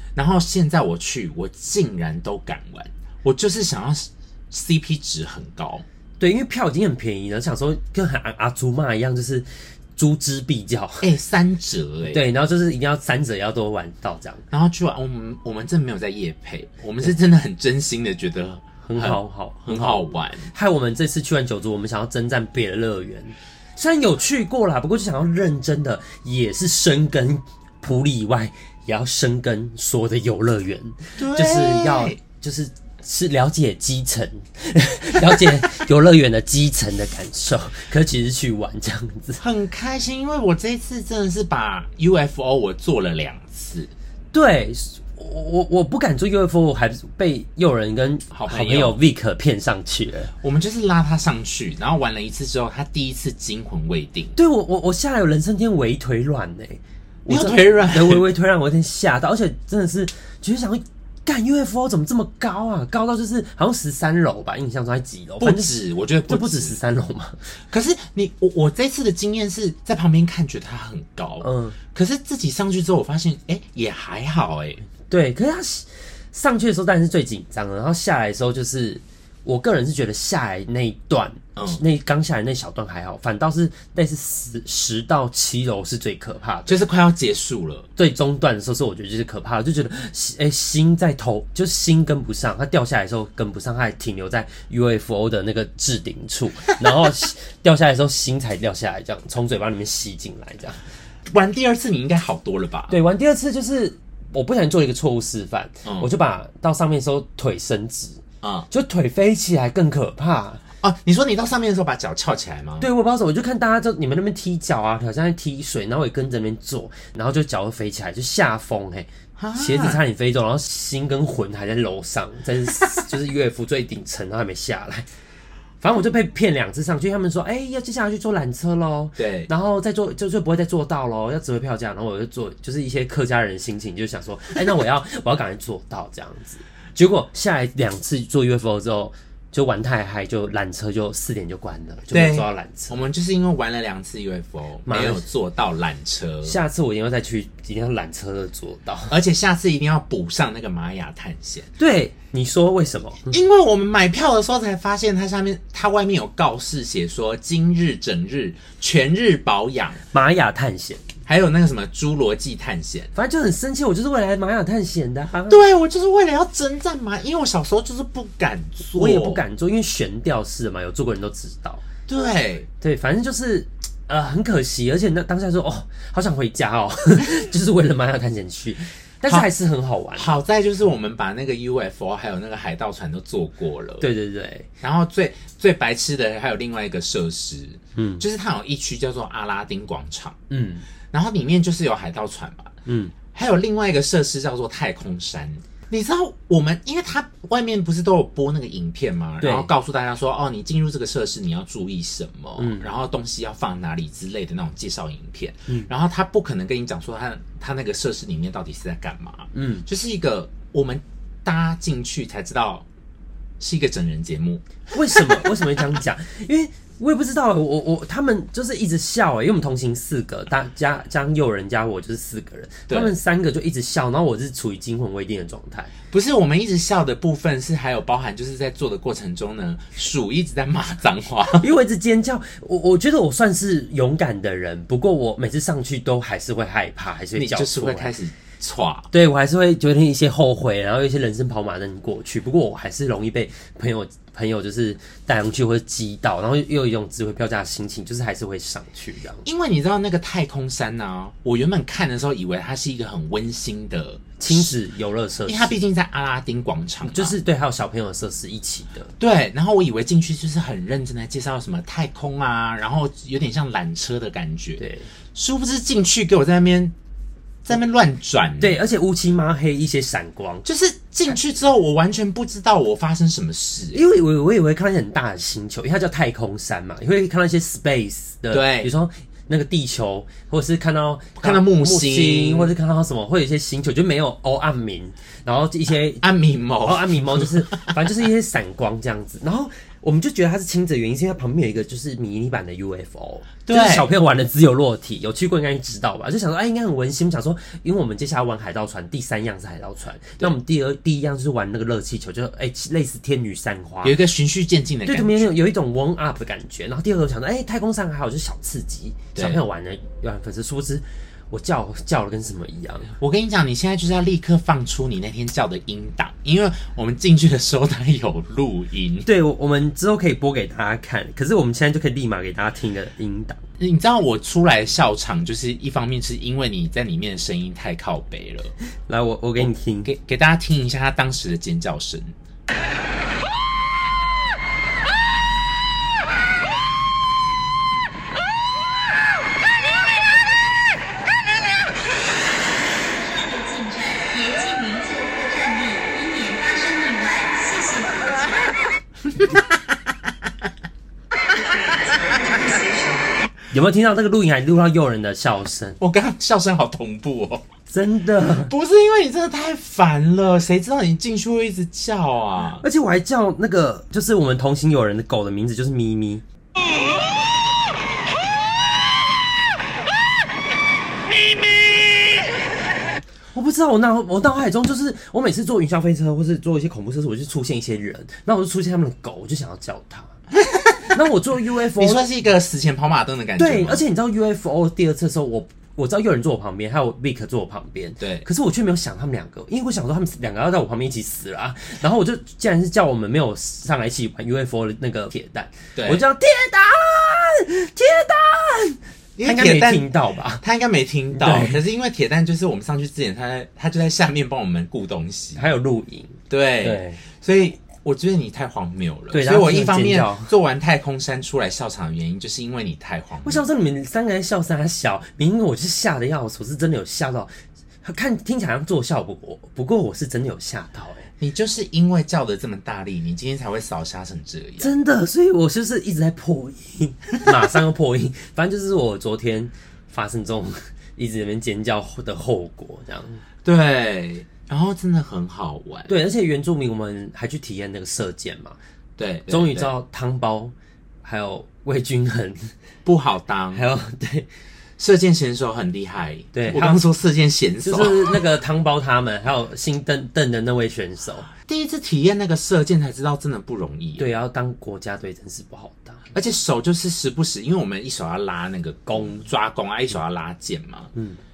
然后现在我去，我竟然都敢玩，我就是想要 CP 值很 高。对，因为票已经很便宜了，想说跟阿阿祖妈一样，就是锱铢必较。哎、三折哎、 对，然后就是一定要三者要多玩到这样，然后去玩，我们我们真的没有在夜配，我们是真的很真心的觉得很好好嗯很好玩。害我们这次去完九族，我们想要征战别的乐园，虽然有去过啦，不过就想要认真的，也是深耕普里以外，也要深耕所有的游乐园，对就是要就是是了解基层， 了解游乐园的基层的感受，可其实去玩这样子，很开心，因为我这一次真的是把 UFO 我做了两次，对。我我我不敢做 UFO，我还被友人跟好朋朋友友 Vic 骗上去了。我们就是拉他上去，然后玩了一次之后，他第一次惊魂未定，对我我我下来有人生天微腿软呢、你我有真的腿软对，微微推让我有点吓到，而且真的是就是想说，干 UFO 怎么这么高啊？高到就是好像十三楼吧，印象中还几楼，不反正就是止，我觉得就不不止十三楼嘛。可是你我我这次的经验是在旁边看，觉得它很高，嗯，可是自己上去之后，我发现哎、也还好哎、对。可是他上去的时候当然是最紧张的，然后下来的时候就是，我个人是觉得下来那一段，嗯那刚下来那小段还好，反倒是但是十十到七楼是最可怕的。就是快要结束了。最中段的时候，是我觉得就是可怕的，就觉得心哎、心在头，就是心跟不上，它掉下来的时候跟不上，它还停留在 UFO 的那个置顶处，然后 掉下来的时候心才掉下来，这样从嘴巴里面吸进来，这样。玩第二次你应该好多了吧？对，玩第二次就是我不小心做了一个错误示范，嗯我就把到上面的时候腿伸直，啊、就腿飞起来更可怕。哦，你说你到上面的时候把脚翘起来吗？对，我不知道怎么，我就看大家就你们那边踢脚啊，好像在踢水，然后我也跟着那边做，然后就脚就飞起来，就下风嘿、啊鞋子差点飞走，然后心跟魂还在楼上，在 就是 UFO 最顶层，然后还没下来。反正我就被骗两次上去，他们说，哎、要接下来去坐缆车喽，对，然后再坐就就不会再坐到喽，要值回票价。然后我就坐，就是一些客家人的心情，就想说，哎、那我要 我要赶快坐到这样子。结果下来两次坐 UFO 之后，就玩太嗨，就缆车就四点就关了，就没有对坐到缆车。我们就是因为玩了两次 UFO，妈没有坐到缆车，下次我一定要再去，一定要缆车的坐到。而且下次一定要补上那个玛雅探险， 对，你说为什么？因为我们买票的时候才发现它下面它外面有告示写说今日整日全日保养，玛雅探险，还有那个什么侏罗纪探险。反正就很生气，我就是为了来玛雅探险的、啊。对，我就是为了要征战嘛，因为我小时候就是不敢做，我也不。敢做，因为悬吊式的嘛，有做过人都知道。对，对，反正就是。呃，很可惜，而且那当下说哦，好想回家哦， 就是为了玛雅探险去，但是还是很好玩。好在就是我们把那个 UFO 还有那个海盗船都做过了。对对对，然后最最白痴的还有另外一个设施，嗯，就是它有一区叫做阿拉丁广场，嗯然后里面就是有海盗船嘛，嗯，还有另外一个设施叫做太空山。你知道我们，因为它外面不是都有播那个影片吗？对然后告诉大家说，哦，你进入这个设施你要注意什么，嗯然后东西要放哪里之类的那种介绍影片。嗯然后他不可能跟你讲说他他那个设施里面到底是在干嘛，嗯，就是一个我们搭进去才知道是一个整人节目。为什么 为什么会这样讲？因为我也不知道，我我他们就是一直笑哎、因为我们同行四个，大加加上友人加我就是四个人，对他们三个就一直笑，然后我是处于惊魂未定的状态。不是，我们一直笑的部分是还有包含，就是在做的过程中呢，鼠一直在骂脏 话。因为我一直尖叫，我我觉得我算是勇敢的人，不过我每次上去都还是会害怕，还是你会叫欸就是出会来。开始歘，对我还是会觉得一些后悔，然后有一些人生跑马灯过去。不过我还是容易被朋友朋友就是带上去或者击倒，然后又有一种值回票价的心情，就是还是会上去这样。因为你知道那个太空山呢、我原本看的时候以为它是一个很温馨的，亲子游乐设因施为它毕竟在阿拉丁广场嘛，就是对，还有小朋友的设施一起的。对，然后我以为进去就是很认真的介绍什么太空啊，然后有点像缆车的感觉，，对殊不知进去给我在那边在那边乱转，对，，而且乌漆嘛黑一些闪光，就是进去之后我完全不知道我发生什么事、因为我我以为看到一些很大的星球，因为它叫太空山嘛，你会看到一些 space 的，对比如说那个地球，或者是看到看到木星星，或者是看到什么，会有一些星球就没有欧暗明，然后一些安啊米某、哦，阿米猫就是 反正就是一些闪光这样子，然后我们就觉得它是亲子的原因，是因为它旁边有一个就是迷你版的 UFO，对就是小朋友玩的自由落体，有去过应该知道吧？就想说，哎，应该很温馨。我们想说，因为我们接下来玩海盗船，第三样是海盗船，那我们第二第一样就是玩那个热气球，就哎类似天女散花有。一个循序渐进的对，感对觉，面有有一种 warm up 的感觉，然后第二个我想说，哎、太空山还好，就是小刺激，对小朋友玩的玩粉丝，殊不知我叫叫了跟什么一样，我跟你讲，你现在就是要立刻放出你那天叫的音档，因为我们进去的时候它有录音。 对，我我们之后可以播给大家看，可是我们现在就可以立马给大家听一个音档。你知道我出来笑场，就是一方面是因为你在里面的声音太靠北了，来，我我给你听。给给大家听一下他当时的尖叫声。敬站，严禁您错过站立，以免发生意外。谢谢您的请。有没有听到这个录音还录到诱人的笑声？我刚刚笑声好同步哦，真 的，不是因为你真的太烦了，谁知道你进去会一直叫啊？而且我还叫那个，就是我们同行友人的狗的名字，就是咪咪。我不知道，我脑我脑海中就是，我每次坐云霄飞车或是坐一些恐怖设施，我就出现一些人，那我就出现他们的狗，我就想要叫它。那我坐 UFO，你说是一个死前跑马灯的感觉吗对，而且你知道 UFO 第二次的时候，我我知道有人坐我旁边，还有 Vic 坐我旁边，对可是我却没有想他们两个，因为我想说他们两个要在我旁边一起死了啊。然后我就既然是叫我们没有上来一起玩 UFO 的那个铁蛋，对我就叫铁蛋，铁蛋，因为他应该铁没蛋听到吧？他应该没听到，对可是因为铁蛋就是我们上去之前，他在他就在下面帮我们顾东西，还有录影，对，对，所以我觉得你太荒谬了。对所以我一然后方就是尖面叫做完太空山出来笑场的原因，就是因为你太荒我谬。想说你们三个人笑啥笑？明明我是吓得要死，我是真的有吓到。看听起来好像做效果，不过我是真的有吓到哎、你就是因为叫的这么大力，你今天才会扫杀成这样。真的，所以我就是一直在破 音，马上要破音。反正就是我昨天发生这种一直在那边尖叫的后果，这样。对，然后真的很好玩。对，而且原住民我们还去体验那个射箭嘛，对，对终于对知道汤包还有魏均衡，不好当还。有对，射箭选手很厉害。对我刚说射箭选手，就是那个汤包他们，还有新登登的那位选手，第一次体验那个射箭才知道真的不容易。，啊对，要当国家队真是不好当。而且手就是时不时，因为我们一手要拉那个弓抓弓啊，一手要拉箭嘛。嗯，